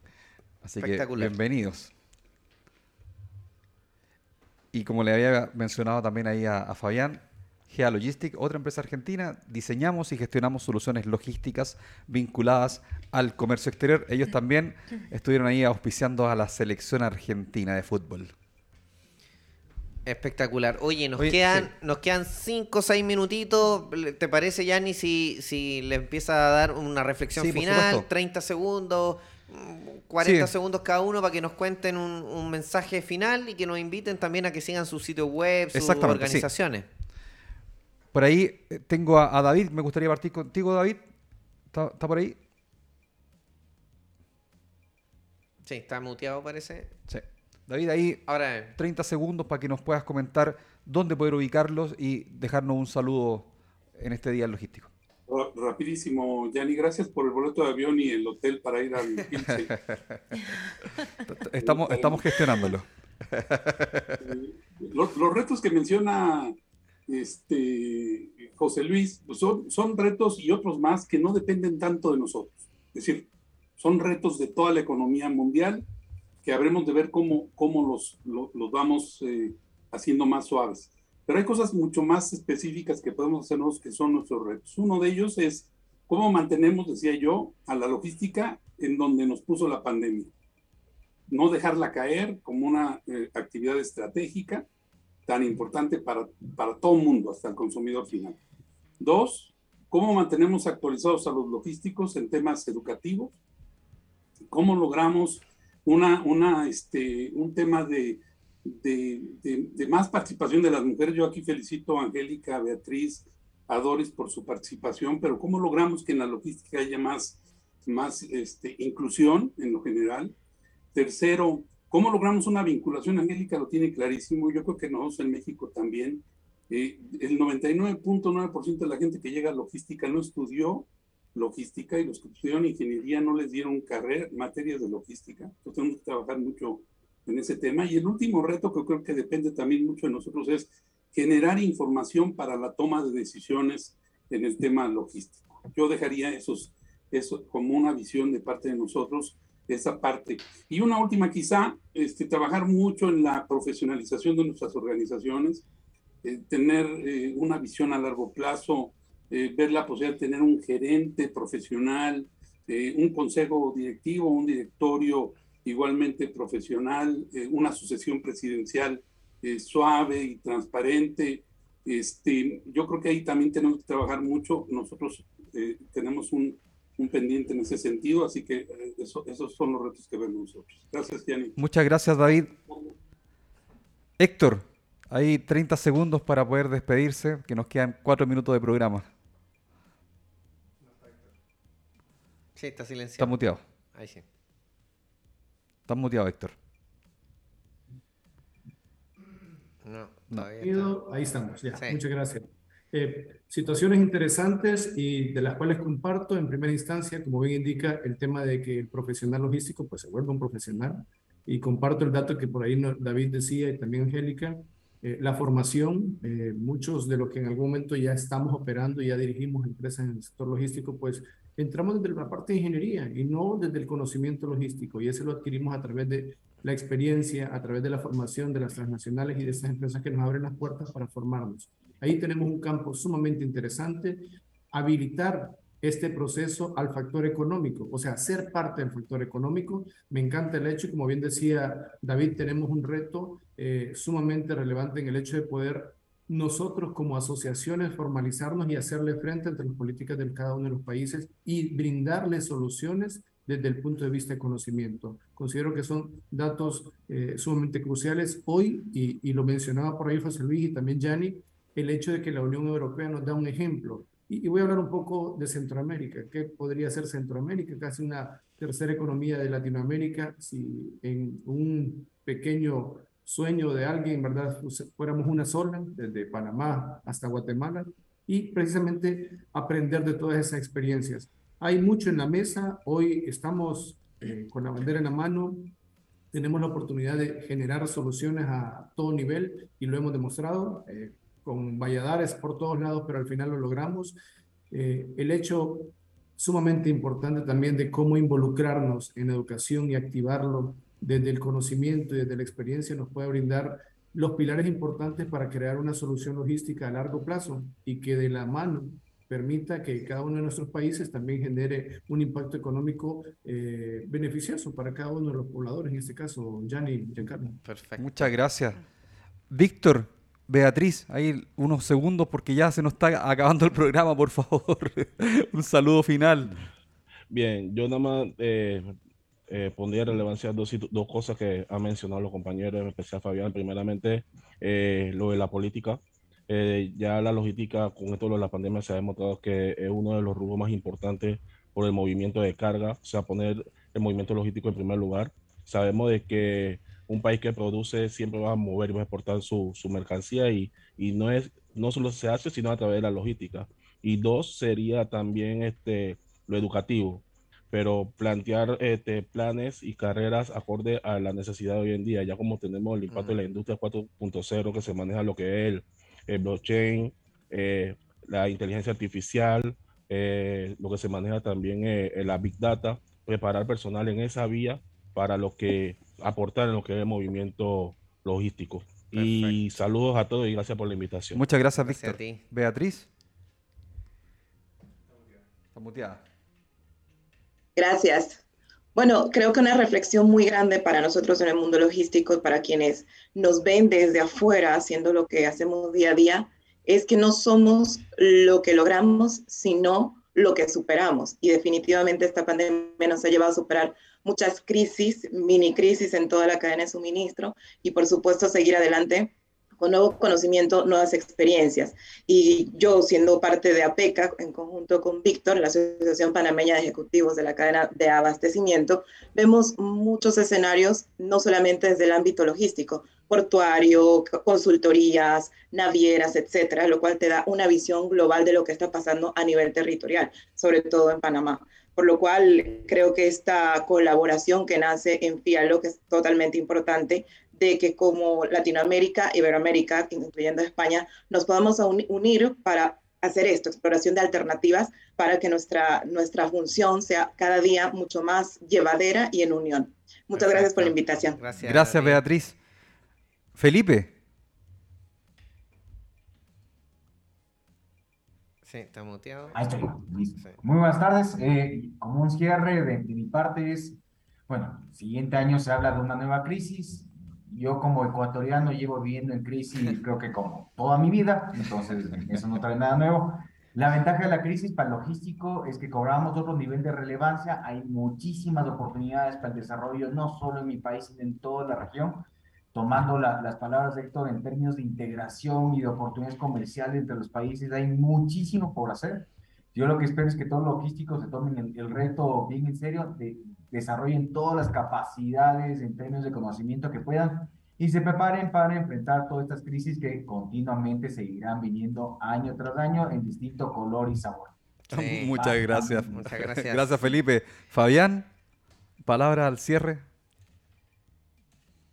Así que Espectacular. bienvenidos. Y como le había mencionado también ahí a, a Fabián, GEA Logistic, otra empresa argentina, diseñamos y gestionamos soluciones logísticas vinculadas al comercio exterior. Ellos también estuvieron ahí auspiciando a la selección argentina de fútbol. Espectacular. Oye, nos Oye, quedan, sí. nos quedan cinco o seis minutitos. ¿Te parece, Yanni, si, si le empieza a dar una reflexión Sí, final? supuesto. 30 segundos, mm, 40 Sí. segundos cada uno para que nos cuenten un, un mensaje final y que nos inviten también a que sigan su sitio web, sus organizaciones. Por ahí eh, tengo a, a David, me gustaría partir contigo, David. ¿Está, está por ahí? Sí, está muteado, parece. Sí. David, ahí Ahora, 30 segundos para que nos puedas comentar dónde poder ubicarlos y dejarnos un saludo en este día logístico. Ra- Rapidísimo, Yanni, gracias por el boleto de avión y el hotel para ir al Pilsen. Estamos, estamos gestionándolo. Los, los retos que menciona este, José Luis pues son, son retos y otros más que no dependen tanto de nosotros. Es decir, son retos de toda la economía mundial que habremos de ver cómo, cómo los, lo- los vamos eh, haciendo más suaves. Pero hay cosas mucho más específicas que podemos hacernos que son nuestros retos. Uno de ellos es cómo mantenemos, decía yo, a la logística en donde nos puso la pandemia no dejarla caer como una eh, actividad estratégica tan importante para, para todo el mundo, hasta el consumidor final. Dos, cómo mantenemos actualizados a los logísticos en temas educativos, cómo logramos una, una, este, un tema de, de, de- de más participación de las mujeres. Yo aquí felicito a Angélica, a Beatriz, a Doris por su participación, pero cómo logramos que en la logística haya más, más este, inclusión en lo general. Tercero, ¿cómo logramos una vinculación? Angélica lo tiene clarísimo, yo creo que nosotros en México también. Eh, el 99.9% de la gente que llega a logística no estudió logística y los que estudiaron ingeniería no les dieron carrera, materias de logística. Entonces tenemos que trabajar mucho en ese tema. Y el último reto que creo que depende también mucho de nosotros es generar información para la toma de decisiones en el tema logístico. Yo dejaría eso como una visión de parte de nosotros esa parte. Y una última quizá, este, trabajar mucho en la profesionalización de nuestras organizaciones, eh, tener eh, una visión a largo plazo, eh, ver la posibilidad de tener un gerente profesional, eh, un consejo directivo, un directorio igualmente profesional, eh, una sucesión presidencial eh, suave y transparente. Este, yo creo que ahí también tenemos que trabajar mucho. Nosotros tenemos un, un pendiente en ese sentido, así que eh, eso- esos son los retos que vemos nosotros. Gracias, Gianni. Muchas gracias, David. Héctor, hay 30 segundos para poder despedirse, que nos quedan 4 minutos de programa. sí, está Está silenciado. muteado. Ahí sí. Está muteado, Héctor. No, todavía está. Ahí estamos, ya. Sí. Muchas gracias. Eh, situaciones interesantes y de las cuales comparto en primera instancia, como bien indica, el tema de que el profesional logístico pues se vuelva un profesional y comparto el dato que por ahí David decía y también Angélica, eh, la formación, eh, muchos de los que en algún momento ya estamos operando, ya dirigimos empresas en el sector logístico, pues entramos desde la parte de ingeniería y no desde el conocimiento logístico y ese lo adquirimos a través de la experiencia, a través de la formación de las transnacionales y de esas empresas que nos abren las puertas para formarnos. Ahí tenemos un campo sumamente interesante, habilitar este proceso al factor económico, o sea, ser parte del factor económico. Me encanta el hecho, como bien decía David, tenemos un reto eh, sumamente relevante en el hecho de poder nosotros como asociaciones formalizarnos y hacerle frente entre las políticas de cada uno de los países y brindarle soluciones desde el punto de vista de conocimiento. Considero que son datos eh, sumamente cruciales hoy, y, y lo mencionaba por ahí José Luis y también Gianni, el hecho de que la Unión Europea nos da un ejemplo. Y, y voy a hablar un poco de Centroamérica. ¿Qué podría ser Centroamérica? Casi una tercera economía de Latinoamérica, si en un pequeño sueño de alguien, ¿verdad? Fuéramos una sola, desde Panamá hasta Guatemala, y precisamente aprender de todas esas experiencias. Hay mucho en la mesa, hoy estamos eh, con la bandera en la mano, tenemos la oportunidad de generar soluciones a todo nivel y lo hemos demostrado eh, con Valladares por todos lados, pero al final lo logramos. Eh, el hecho sumamente importante también de cómo involucrarnos en educación y activarlo desde el conocimiento y desde la experiencia nos puede brindar los pilares importantes para crear una solución logística a largo plazo y que de la mano permita que cada uno de nuestros países también genere un impacto económico eh, beneficioso para cada uno de los pobladores, en este caso, Gianni y Giancarlo. Perfecto. Muchas gracias. Víctor, Beatriz, ahí unos segundos porque ya se nos está acabando el programa, por favor. Un saludo final. Bien, yo nada más eh, eh, pondría relevancia dos, dos cosas que han mencionado los compañeros, en especial Fabián. Primeramente, eh, lo de la política. Eh, ya la logística con esto de la pandemia se ha demostrado que es uno de los rubros más importantes por el movimiento de carga, o sea, poner el movimiento logístico en primer lugar. Sabemos de que un país que produce siempre va a mover y va a exportar su, su mercancía y, y, no, es, no solo se hace, sino a través de la logística. Y dos, sería también este, lo educativo, pero plantear este, planes y carreras acorde a la necesidad de hoy en día, ya como tenemos el impacto de la industria 4.0 que se maneja lo que es el, el blockchain, eh, la inteligencia artificial, eh, lo que se maneja también eh, la big data, preparar personal en esa vía para lo que aportar en lo que es el movimiento logístico. Y saludos a todos y gracias por la invitación. Muchas gracias, Víctor. Beatriz. Está muteada. Gracias. Bueno, creo que una reflexión muy grande para nosotros en el mundo logístico, para quienes nos ven desde afuera haciendo lo que hacemos día a día, es que no somos lo que logramos, sino lo que superamos. Y definitivamente esta pandemia nos ha llevado a superar muchas crisis, mini crisis en toda la cadena de suministro y por supuesto seguir adelante con nuevo conocimiento, nuevas experiencias. Y yo, siendo parte de APECA, en conjunto con Víctor, la Asociación Panameña de Ejecutivos de la Cadena de Abastecimiento, vemos muchos escenarios, no solamente desde el ámbito logístico, portuario, consultorías, navieras, etcétera, lo cual te da una visión global de lo que está pasando a nivel territorial, sobre todo en Panamá por lo cual creo que esta colaboración que nace en FIALO, que es totalmente importante, de que como Latinoamérica, Iberoamérica, incluyendo España, nos podamos unir para hacer esto, exploración de alternativas para que nuestra, nuestra función sea cada día mucho más llevadera y en unión. Muchas gracias por la invitación. Gracias, gracias Beatriz. Felipe. Sí, está muteado. Ahí estoy. Muy buenas tardes. Eh, como un cierre de, de, mi parte es, bueno, siguiente año se habla de una nueva crisis. Yo como ecuatoriano llevo viviendo en crisis creo que como toda mi vida, entonces eso no trae nada nuevo. La ventaja de la crisis para el logístico es que cobramos otro nivel de relevancia. Hay muchísimas oportunidades para el desarrollo, no solo en mi país, sino en toda la región tomando la, las palabras de Héctor en términos de integración y de oportunidades comerciales entre los países, hay muchísimo por hacer. Yo lo que espero es que todos los logísticos se tomen el, el reto bien en serio, de, desarrollen todas las capacidades en términos de conocimiento que puedan y se preparen para enfrentar todas estas crisis que continuamente seguirán viniendo año tras año en distinto color y sabor. Sí. Muchas gracias. Muchas gracias. Gracias, Felipe. Fabián, palabra al cierre.